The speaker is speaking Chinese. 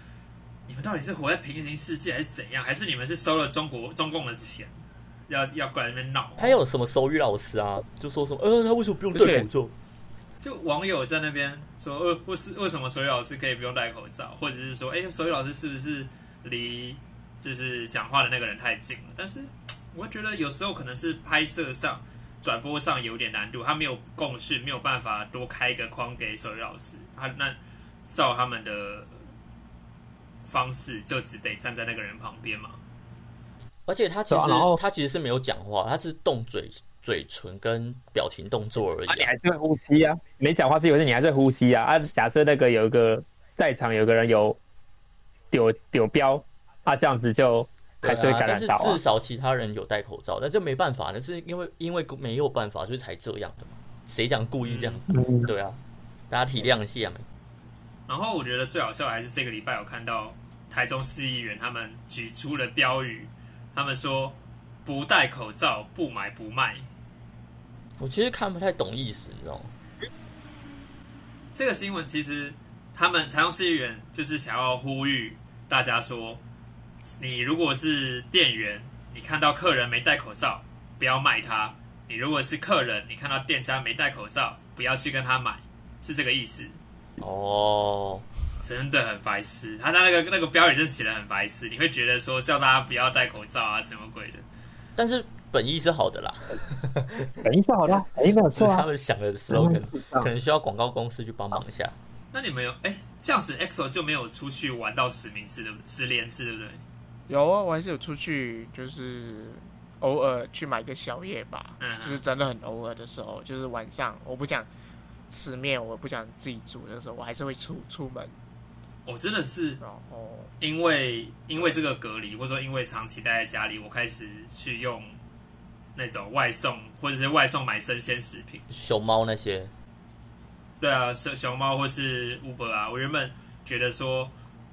你们到底是活在平行世界还是怎样？还是你们是收了中国中共的钱，要要过来那边闹？还有什么手语老师啊，就说什么，呃，他为什么不用戴口罩？就网友在那边说，呃，为是为什么手语老师可以不用戴口罩，或者是说，哎、手语老师是不是离就是讲话的那个人太近了？但是我觉得有时候可能是拍摄上、转播上有点难度，他没有共识，没有办法多开一个框给手语老师，他那照他们的方式，就只得站在那个人旁边嘛。而且他其对实啊然后他其实是没有讲话，他是动嘴嘴唇跟表情动作而已、啊，你啊。还是会呼吸啊，没讲话之前你还是会呼吸啊。啊，假设那个有一个在场有个人有有有标，啊，这样子就对还是会啊，感但染是到啊至。少其他人有戴口罩，但这没办法，那是因为因为没有办法，所以才这样的嘛。谁想故意这样子？嗯，对啊，大家体谅一下嘛。然后我觉得最好笑的还是这个礼拜有看到台中市议员他们举出了标语，他们说不戴口罩不买不卖。我其实看不太懂意思，你知道吗？这个新闻其实他们台中市议员就是想要呼吁大家说，你如果是店员，你看到客人没戴口罩，不要卖他；你如果是客人，你看到店家没戴口罩，不要去跟他买，是这个意思。哦，真的很白痴，他他那个那个标语真的写的很白痴，你会觉得说叫大家不要戴口罩啊什么鬼的。但是本意是好的啦，等一下好了，哎，没有只错是他啊。们想的 slogan，嗯可能需要广告公司去帮忙一下。那你们有哎、这样子 EXO 就没有出去玩到实名制对不对？十连制对不对？有啊，我还是有出去，就是偶尔去买个宵夜吧，嗯就是真的很偶尔的时候，就是晚上我不想吃面，我不想自己煮的时候，我还是会出出门，我真的是然后因为因为这个隔离，或者说因为长期待在家里，我开始去用那种外送或者是外送买生鲜食品。熊猫那些，对啊，熊熊猫或是 Uber 啊，我原本觉得说